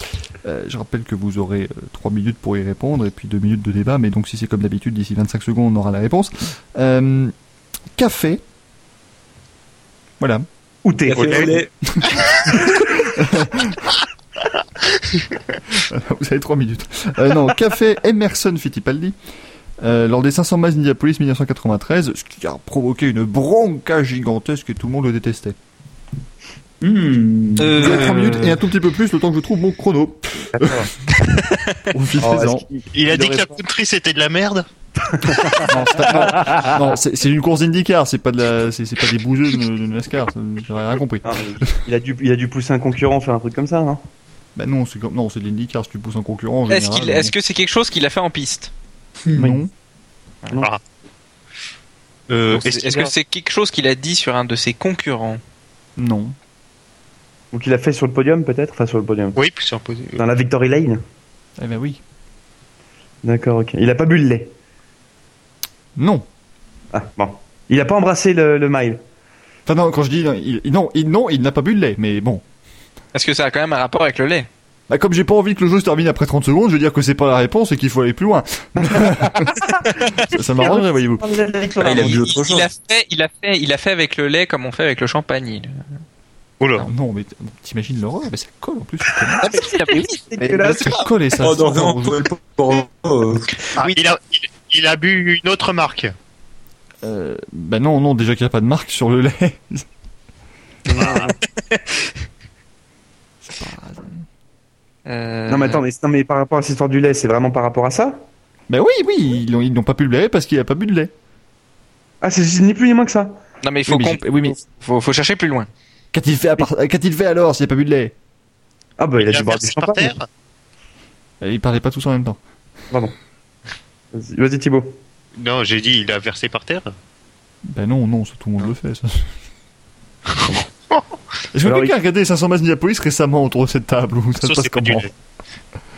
Euh, je rappelle que vous aurez 3 minutes pour y répondre et puis 2 minutes de débat, mais donc si c'est comme d'habitude, d'ici 25 secondes, on aura la réponse. Euh, café. Voilà. Ou t'es Café au lait. Vous avez trois minutes. Euh, non, Café Emerson Fittipaldi. euh, lors des 500 miles d'Indianapolis 1993, ce qui a provoqué une bronca gigantesque et tout le monde le détestait. Hmm. Vous avez 3 Euh, minutes et un tout petit peu plus le temps que je trouve mon chrono. Profitez-en. Il a Il dit que aurait la pas- country c'était de la merde. Non, c'est pas- non, non, c'est c'est une course d'IndyCar, c'est pas de la, c'est c'est pas des bouseux de, de NASCAR, ça, j'aurais rien compris. Ah, mais il, a dû, il a dû pousser un concurrent, faire un truc comme ça, non Bah non, c'est comme, non, c'est de l'IndyCar, si tu pousses un concurrent. en Est-ce général, euh, qu'il- est-ce que c'est quelque chose qu'il a fait en piste Non. Euh, Donc, c'est- est-ce Est-ce que c'est quelque chose qu'il a dit sur un de ses concurrents Non. Ou qu'il a fait sur le podium, peut-être Enfin, sur le podium. Oui, puis c'est imposé. Dans la Victory Lane Eh ben oui. D'accord, ok. Il a pas bu le lait. Non. Ah, bon. Il a pas embrassé le, le mile. Enfin non, quand je dis non, il, non, il, non, il n'a pas bu de lait, mais bon. Est-ce que ça a quand même un rapport avec le lait Bah, comme j'ai pas envie que le jeu se termine après 30 secondes, je veux dire que c'est pas la réponse et qu'il faut aller plus loin. ça ça m'arrangerait, voyez-vous. Ah, il a il, dit autre il- chose. il a fait, il a fait, il a fait avec le lait comme on fait avec le champagne. Il- Oula. Non, mais t- t'imagines l'horreur, mais ça colle en plus. il a- Ça colle et ça. Oh non, attends, non, Joël Porro, euh, Ah, il, a, il, il a bu une autre marque. euh, bah non, non, déjà qu'il n'y a pas de marque sur le lait. Euh, Euh, Non, mais attends, mais, non, mais par rapport à cette histoire du lait, c'est vraiment par rapport à ça Bah oui, oui, ils n'ont- ils n'ont pas pu le lait parce qu'il a pas bu de lait. Ah, c'est c'est ni plus ni moins que ça. non, mais il faut, oui, mais qu'on- j'ai- oui, mais faut, faut chercher plus loin. qu'a-t-il fait, à part- qu'a-t-il fait alors s'il n'y a pas bu de lait Ah, bah, il a Il dû a boire du versé par champagne. terre. Euh, Ils parlaient pas tous en même temps. Vas-y, vas-y, Thibaut. Non, j'ai dit il a versé par terre. Bah non, non, ça, tout le monde le fait, ça. Est-ce que Alors, quelqu'un a regardé les 500 masses Minneapolis récemment autour de cette table ou ça se Sauf passe c'est pas du comment lait.